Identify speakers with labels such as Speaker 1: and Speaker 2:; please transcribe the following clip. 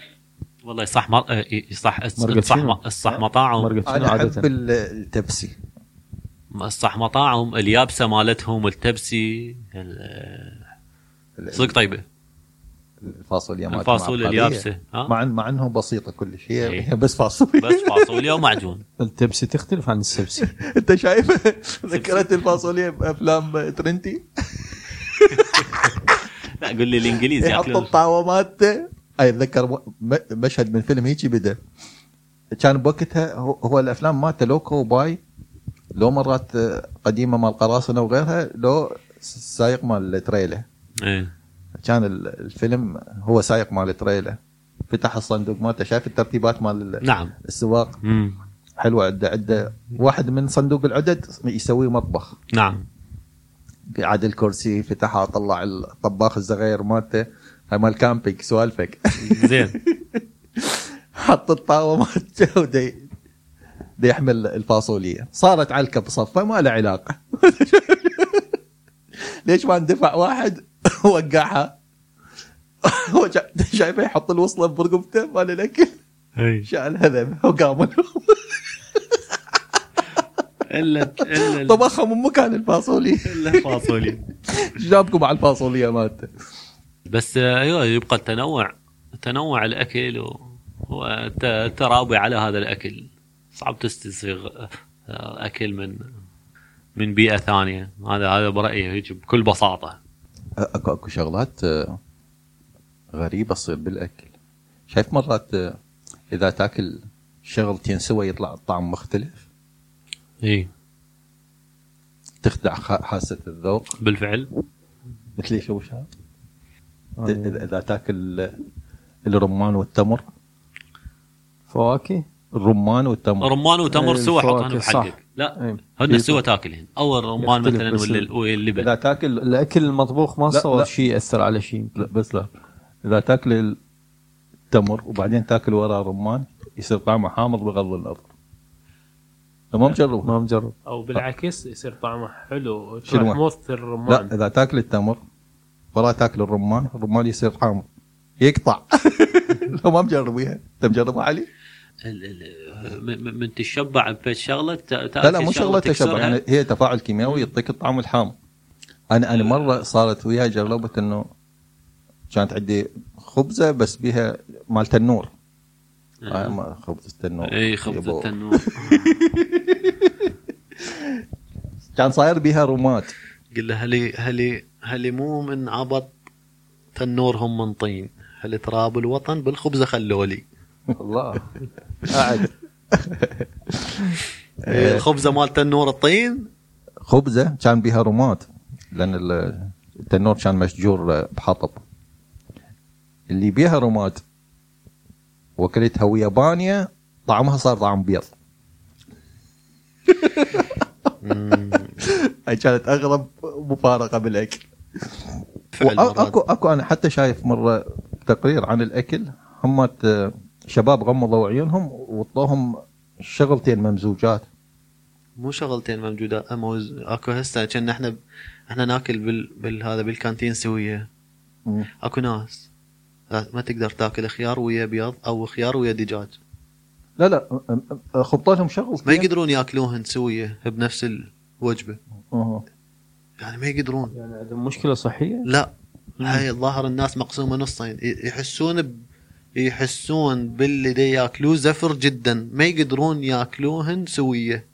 Speaker 1: والله صح مر... آه، إي- صح
Speaker 2: مرقة
Speaker 1: صح
Speaker 2: شنو؟
Speaker 1: صح مطاعم
Speaker 2: مرقة شنو
Speaker 3: انا احب
Speaker 2: عاده
Speaker 3: ال- التبسي
Speaker 1: صح مطاعم اليابسه مالتهم التبسي ال-
Speaker 3: ال-
Speaker 1: صدق طيبه
Speaker 3: الفاصوليا مالتهم
Speaker 1: الفاصوليا
Speaker 3: عبقرية.
Speaker 1: اليابسة، ها؟
Speaker 3: مع مع انه بسيطه كلش هي
Speaker 1: إيه.
Speaker 3: هي بس فاصوليا
Speaker 1: بس فاصوليا ومعجون
Speaker 2: التبسي تختلف عن السبسي
Speaker 3: انت شايف ذكرت الفاصوليا بافلام ترنتي
Speaker 1: لا قول لي الانجليز
Speaker 3: يحط
Speaker 1: ياكلون
Speaker 3: الطاوه إيه، مالته اي اتذكر و- م- مشهد من فيلم هيجي بدا كان بوقتها هو- هو الافلام مالته لو كوباي لو مرات آه، قديمه مال قراصنه وغيرها لو س- سايق مال التريلا
Speaker 1: ايه
Speaker 3: كان ال- الفيلم هو سايق مال التريلا فتح الصندوق مالته شايف الترتيبات مال ال-
Speaker 1: نعم
Speaker 3: السواق
Speaker 1: مم.
Speaker 3: حلوه عنده عنده واحد من صندوق العدد يسويه مطبخ
Speaker 1: نعم
Speaker 3: قعد الكرسي فتحها طلع الطباخ الصغير مالته هاي مال كامبينج سوالفك
Speaker 1: زين
Speaker 3: حط الطاوله مالته ودي دي يحمل الفاصوليه صارت علكه بصفه ما لها علاقه ليش ما اندفع واحد وقعها هو شا- شايفه يحط الوصله برقبته مال الاكل
Speaker 1: إيه.
Speaker 3: شال هذا وقام
Speaker 1: الا الا
Speaker 3: طبخها من مكان الفاصوليه
Speaker 1: الا فاصوليا
Speaker 3: جابكم على الفاصوليه مالته
Speaker 1: بس آه، ايوه يبقى التنوع تنوع الاكل و- والترابي على هذا الاكل صعب تستسيغ آه، اكل من من بيئه ثانيه هذا هذا برايي هيك بكل بساطه
Speaker 3: اكو اكو شغلات آه، غريبه تصير بالاكل شايف مرات آه، اذا تاكل شغلتين سوا يطلع الطعم مختلف
Speaker 1: اي
Speaker 3: تخدع خا- حاسه الذوق
Speaker 1: بالفعل
Speaker 3: مثل شو شاب اذا إذا تاكل آه، الرمان والتمر
Speaker 2: فواكه
Speaker 3: الرمان والتمر
Speaker 1: رمان وتمر
Speaker 2: إيه،
Speaker 1: سوى حطهم
Speaker 2: الفواكه، صح.
Speaker 1: بحدك لا
Speaker 2: إيه.
Speaker 1: هن سوى تاكلهن او الرمان
Speaker 2: يختلف
Speaker 1: مثلا
Speaker 2: بس
Speaker 1: ولا
Speaker 2: ال-
Speaker 1: ال- ولا اللبن
Speaker 3: اذا تاكل
Speaker 2: الاكل المطبوخ ما
Speaker 3: لا، لا.
Speaker 2: صار شيء ياثر على شيء
Speaker 3: لا بس لا اذا تاكل التمر وبعدين تاكل وراه رمان يصير طعمه حامض بغض النظر ما مجربها
Speaker 2: ما مجرب
Speaker 4: او بالعكس يصير طعمه حلو
Speaker 3: شنو؟
Speaker 4: شنو موثر
Speaker 3: لا
Speaker 4: الرمان
Speaker 3: اذا تاكل التمر ولا تاكل الرمان الرمان يصير حامض يقطع لو ما مجربيها انت مجربها علي؟
Speaker 1: ال- ال- م- م- من تشبع بفد شغله تا-
Speaker 3: لا
Speaker 1: تاكل
Speaker 3: لا مو شغله تشبع
Speaker 1: تكسرها.
Speaker 3: يعني هي تفاعل كيميائي يعطيك الطعم الحامض انا انا مره صارت وياي جربت انه كانت عندي خبزه بس بها مال تنور آه، ما- خبز التنور
Speaker 1: اي خبز
Speaker 3: يبو.
Speaker 1: التنور
Speaker 3: كان صاير بها رماد
Speaker 1: قل له هلي هلي هلي مو من عبط تنورهم من طين هلي تراب الوطن بالخبزه خلولي
Speaker 2: الله
Speaker 3: قاعد
Speaker 1: إيه، الخبزه مال تنور الطين
Speaker 3: خبزه كان بها رماد لان ال- التنور كان مشجور بحطب اللي بيها رماد وكلتها ويا بانيه طعمها صار طعم بيض هاي كانت اغرب مفارقه بالاكل
Speaker 1: فعل
Speaker 3: وأ-
Speaker 1: مرات.
Speaker 3: اكو اكو انا حتى شايف مره تقرير عن الاكل همت آه، شباب غمضوا عيونهم وطوهم شغلتين ممزوجات
Speaker 1: مو شغلتين موجوده موز اكو هسه كنا احنا احنا ناكل بال... بالهذا بالكانتين سويه
Speaker 3: مم.
Speaker 1: اكو ناس لا- ما تقدر تاكل خيار ويا بيض او خيار ويا دجاج
Speaker 3: لا لا آه، آه، خبطوا لهم شغلتين
Speaker 1: ما يقدرون ياكلوهن سويه بنفس الوجبه
Speaker 3: أوه.
Speaker 1: يعني ما يقدرون
Speaker 2: يعني عندهم مشكله صحيه
Speaker 1: لا هاي الظاهر الناس مقسومه نصين ي- يحسون ب... يحسون باللي دي ياكلوه زفر جدا ما يقدرون ياكلوهن سويه